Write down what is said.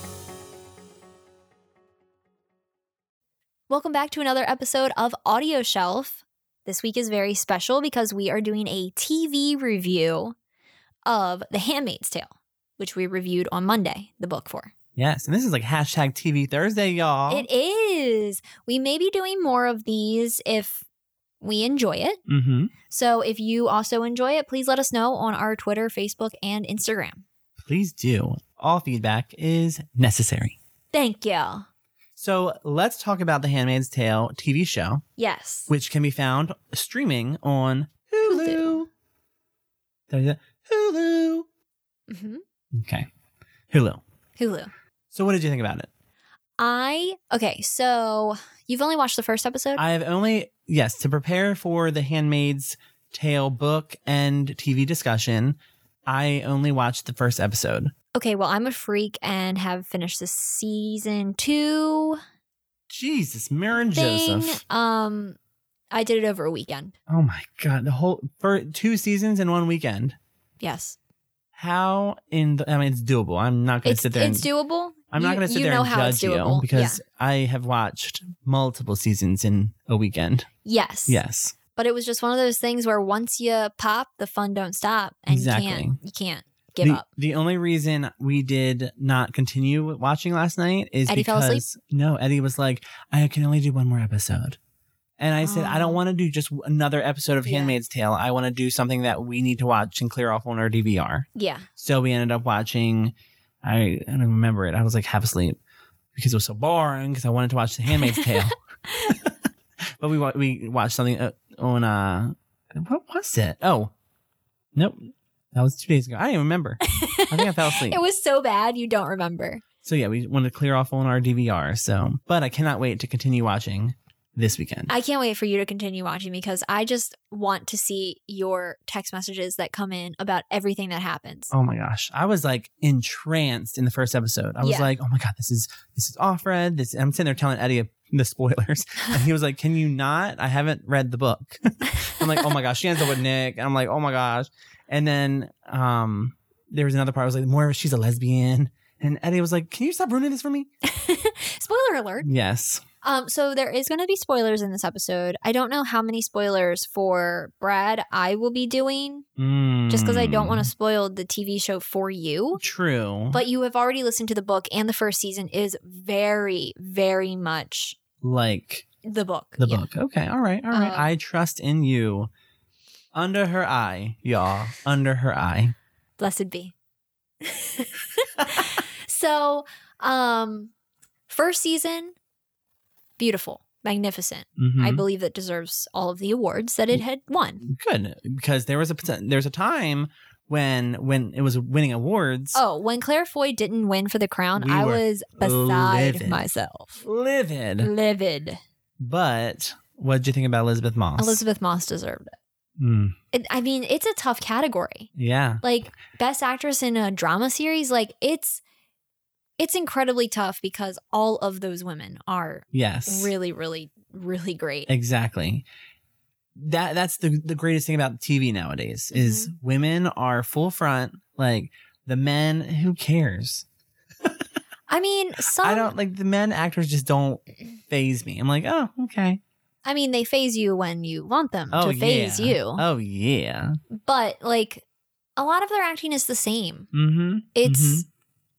Welcome back to another episode of Audio Shelf. This week is very special because we are doing a TV review of The Handmaid's Tale, which we reviewed on Monday, the book for. Yes, and this is like hashtag TV Thursday, y'all. It is. We may be doing more of these if we enjoy it. Mm-hmm. So if you also enjoy it, please let us know on our Twitter, Facebook, and Instagram. Please do. All feedback is necessary. Thank you. So let's talk about the Handmaid's Tale TV show, Yes. which can be found streaming on Hulu. Did I do that? Hulu. hmm Okay. Hulu. Hulu. So what did you think about it? I okay, so you've only watched the first episode. I have only yes to prepare for the Handmaid's Tale book and TV discussion. I only watched the first episode. okay, well, I'm a freak and have finished the season two Jesus, Marin thing. Joseph. Um, I did it over a weekend. Oh my god, the whole for two seasons in one weekend. Yes, How in the? I mean, it's doable. I'm not going to it's sit there. And, it's doable. I'm not You- going to sit you there know and how it's judge you doable. because I have watched multiple seasons in a weekend. yeah. yes, Yes, But it was just one of those things where once you pop, the fun don't stop, and you Exactly. can't you can't give the, up. The only reason we did not continue watching last night is Eddie fell because asleep? no, Eddie was like, I can only do one more episode. And I said, I Oh. don't want to do just another episode of Yeah. Handmaid's Tale. I want to do something that we need to watch and clear off on our DVR. Yeah, So we ended up watching, I, I don't remember it. I was like half asleep because it was so boring because I wanted to watch The Handmaid's Tale. but we wa- we watched something uh, on, uh, what was it? Oh, nope. That was two days ago. I don't even remember. I think I fell asleep. it was so bad you don't remember. So yeah, we wanted to clear off on our DVR. So, but I cannot wait to continue watching this weekend. I can't wait for you to continue watching because I just want to see your text messages that come in about everything that happens. oh my gosh, I was like entranced in the first episode. I was Yeah. like, oh my god, this is this is off red. This I'm sitting there telling Eddie the spoilers, and he was like, can you not? I haven't read the book. I'm like, oh my gosh, she ends up with Nick. And I'm like, oh my gosh. And then um, there was another part. I was like, more she's a lesbian. And Eddie was like, "Can you stop ruining this for me?" Spoiler alert. Yes, Um, so there is going to be spoilers in this episode. I don't know how many spoilers for Brad I will be doing, just because I don't want to Hmm. spoil the TV show for you. Mm. True, But you have already listened to the book, and the first season is very, very much like the book. The Yeah. book. Okay. All right. All right. Um, I trust in you. Under her eye, y'all. Under her eye. Blessed be. so, um, first season, beautiful, magnificent. Mhm. I believe that deserves all of the awards that it had won. Good, because there was a poten- there was a time when when it was winning awards. Oh, when Claire Foy didn't win for the crown, We I were was beside livid. myself. Mm. Livid. Livid. But what did you think about Elizabeth Moss? Elizabeth Moss deserved it. Mm, it. I mean, it's a tough category. yeah. Like best actress in a drama series, like it's it's incredibly tough because all of those women are Yes. really really really great. Exactly. That that's the the greatest thing about TV nowadays is Mm-hmm. women are full front. Like the men, who cares? I mean, some Mm. I don't like the men actors just don't phase me. I'm like, oh, okay. I mean, they phase you when you want them Oh, to phase yeah. you. Oh yeah. But like a lot of their acting is the same. Mm-hmm. It's